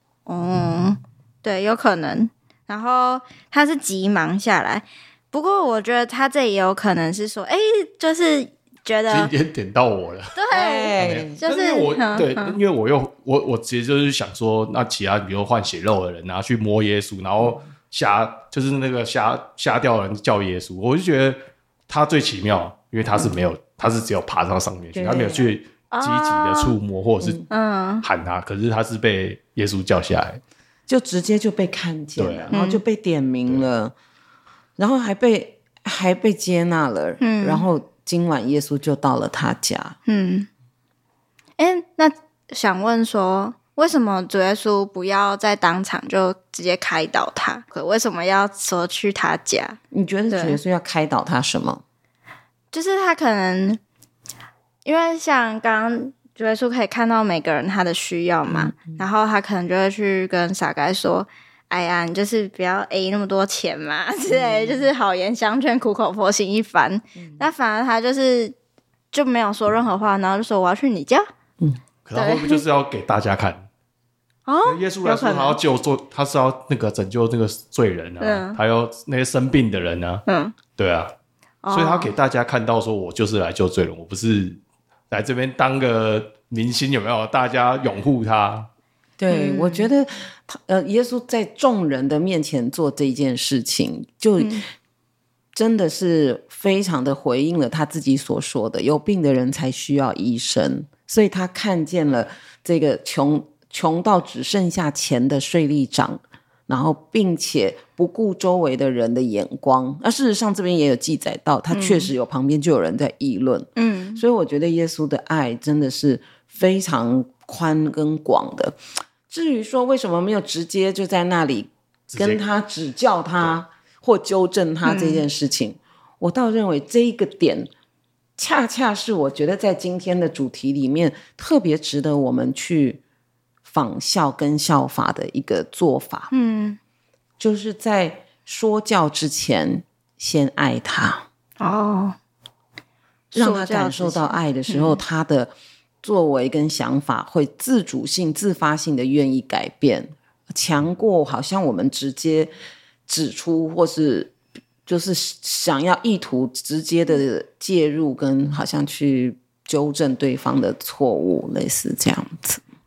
哦，对，有可能。然后他是急忙下来，不过我觉得他这也有可能是说，哎，就是觉得今天点到我了，对，哎就是但因为我嗯对嗯，因为我又我我直接就是想说，那其他比如换血肉的人，然后去摸耶稣，然后瞎就是那个瞎瞎掉的人叫耶稣，我就觉得他最奇妙，因为他是没有，他是只有爬到上面去，嗯对啊他没有去积极的触摸或者是嗯，喊他，可是他是被耶稣叫下来，就直接就被看见对了啊，然后就被点名了，然后还被还被接纳了，嗯然后今晚耶稣就到了他家。嗯，哎，那想问说，为什么主耶稣不要在当场就直接开导他？可为什么要说去他家？你觉得对主耶稣要开导他什么？就是他可能因为像刚刚主耶稣可以看到每个人他的需要嘛，然后他可能就会去跟傻该说。哎呀，你就是不要 A 那么多钱嘛，之类的，就是 好言相劝，苦口婆心一番。那反而他就是就没有说任何话，然后就说我要去你家，可他会不会就是要给大家看？ 哦，耶稣来有可说，能他要救做，他是要那个拯救那个罪人啊嗯，还有那些生病的人啊，嗯，对啊，哦所以他给大家看到说，我就是来救罪人，我不是来这边当个明星，有没有？大家拥护他，对，嗯我觉得他呃，耶稣在众人的面前做这件事情，就真的是非常的回应了他自己所说的：有病的人才需要医生。所以他看见了这个穷穷到只剩下钱的税吏长，然后并且不顾周围的人的眼光。那事实上这边也有记载到，他确实有旁边就有人在议论。嗯所以我觉得耶稣的爱真的是非常宽跟广的。至于说为什么没有直接就在那里直接跟他指教他或纠正他这件事情，我倒认为这一个点，恰恰是我觉得在今天的主题里面特别值得我们去仿效跟效法的一个做法，嗯就是在说教之前先爱他。哦，让他塑造感自受己到爱的时嗯候，他的作为跟想法会自主性、自发性的愿意改变，强过好像我们直接指出或是就是想要意图直接的介入，跟好像去纠正对方的错误，类似这样子。